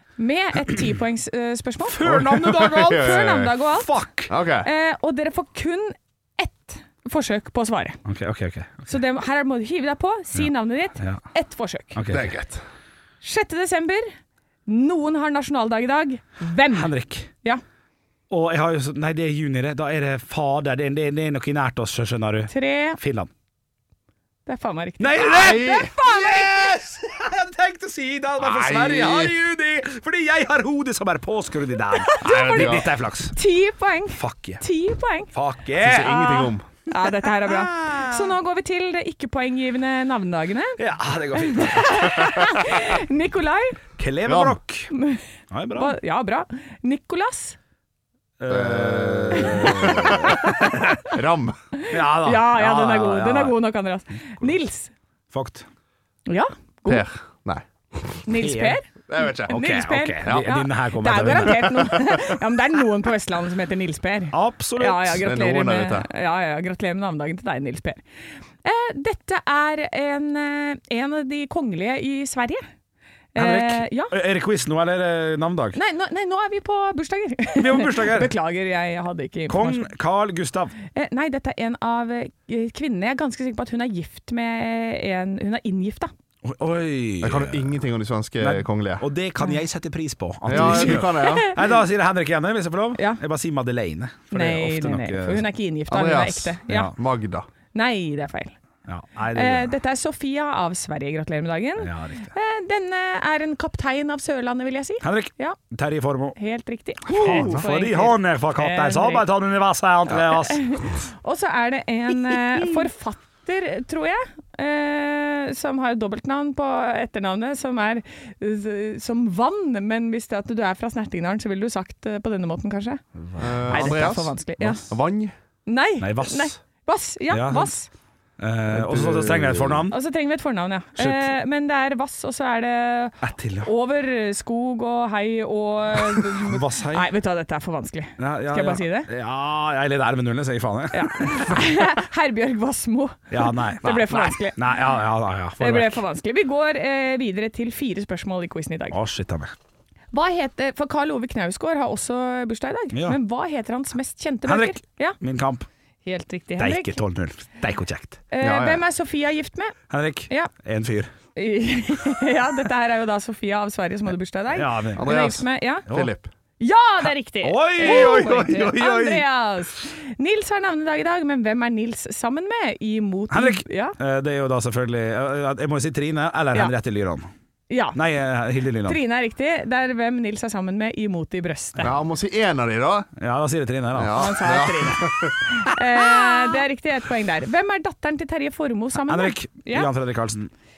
med et tipoengsspørsmål. Før navnedag og alt! Før navnedag og alt. Fuck! Ok. Eh, Og dere får kun ett forsøk på å svare. OK, OK. ok Så det, her må du hive deg på, si navnet ditt. Ja. Ett forsøk. Ok, Det er ok. greit. 6. desember. Noen har nasjonaldag i dag. Hvem? Henrik. Ja. Og jeg har jo så, Nei, det er juni, det. Da er det fader. Det er, det er- det er noe nært oss, skjønner du. Tre Finland. Det er faen meg riktig. Nei, det er faen yes! Jeg hadde tenkt å si det, men for Nei. Sverige har juni! Fordi jeg har hodet som er påskrudd i dag. Nei, men Dette er flaks. Ti poeng. Fuck yeah. Ti poeng. Fuck Det er yeah! ingenting om. Ja, dette her er bra. Så nå går vi til de ikke-poenggivende navnedagene. Ja, det går fint. Nikolai Klevebrokk. Ja, det er bra. hva- Ja, bra. Nikolas. Eh, Ram. Eh, Ja da. Ja, ja, den er god. Ah. ja, Den ja. er god nok, Andreas. Nils. Fucked. Ja. God. Per. Nei. Nils Per. Jeg vet ikke. Ok, Nils Per. ok. Ja. Din- Dine her Det kommer til er å vinne. garantert noen Ja, men det er noen på Vestlandet som heter Nils Per. Absolutt. Ja, ja, Det er gratulerer noen der med, ute. ja, ja, gratulerer med navnedagen til deg, Nils Per. Eh, dette er en, eh, en av de kongelige i Sverige. Eh, Henrik, ja. er det quiz nå, eller er det navndag? Nei, nå, nei, nå er vi på bursdager. Vi har bursdager. Beklager, jeg hadde ikke Kong informasjon. Carl Gustav. Eh, Nei, dette er en av eh, kvinnene. Jeg er ganske sikker på at hun er gift med en Hun er inngifta. Oi. Jeg kan jo ingenting om de svenske Nei. kongelige. Og det kan jeg sette pris på. at Ja, du du sier. kan det, ja. Nei, da sier jeg Henrik igjen, hvis jeg får lov. Ja. Jeg bare sier Madeleine. For Nei, det er nei, ofte eh, nei, noe for hun er ikke inngifta, hun er Andreas. ekte. Ja. Magda. Eh, Nei, det er feil. ja. Nei, det Eh, er dette er Sofia av Sverige. Gratulerer med dagen. ja, riktig. Eh, denne er en kaptein av Sørlandet, vil jeg si. Henrik. Ja. Oh, Terje Formoe. Helt riktig. Fordi han er fra Kapteinsarbeideruniverset, Andreas. Og så er det en eh, forfatter, tror jeg, eh, som har dobbeltnavn på etternavnet, som er eh, som vann. Men hvis det at du er fra Snertingdalen, så ville du sagt eh, på denne måten, kanskje. Eh, Nei, dette er Andreas. for vanskelig. Ja. Vann. Nei. Nei, Vass. Vass, ja, Ja, sant. Vass. Eh, og så trenger jeg et fornavn. Og så trenger vi et fornavn, ja. Shit. Eh, men det er Vass, og så er det Ett til, ja. over skog og hei og Vasshei. Nei, vet du hva, dette er for vanskelig. Ja, ja, Skal jeg bare ja. si det? Ja, jeg er litt ære med nullene, sier jeg faen. jeg. Herbjørg Wassmo. Ja, nei, nei, Det ble for nei. vanskelig. Nei, ja, ja, ja, ja. Det ble for vanskelig. Vi går eh, videre til fire spørsmål i quizen i dag. Å, shit, da meg. Hva heter, for Karl Ove Knausgård har også bursdag i dag. Ja. Men hva heter hans mest kjente Henrik. bøker? Ja, Min kamp. helt riktig, Det er Henrik. ikke 12-0. Det er ikke kjekt. Eh, Ja, ja. Hvem er Sofia gift med? Henrik, Ja. en fyr. ja, dette her er jo da Sofia av Sverige som hadde bursdag i dag. Ja, men, Hun er Andreas. gift med, ja. Philip. ja, det er riktig! Oi, Eh, oi, poeng til oi, oi, oi. Andreas! Nils har navnedag i dag, men hvem er Nils sammen med? I mot Henrik! Mm, Ja, eh, det er jo da selvfølgelig eh, Jeg må jo si Trine eller Ja. Henriette Lyran. ja. Nei, eh, Hilde Lyran. Trine er riktig. Det er hvem Nils er sammen med i mot i brøstet. Ja, må si én av de, da. Ja, da sier jeg Trine, da. Ja. Han sa Trine. Eh, det er riktig, ett poeng der. Hvem er datteren til Terje Formoe sammen med? Henrik. Ja, Jan Fredrik Karlsen.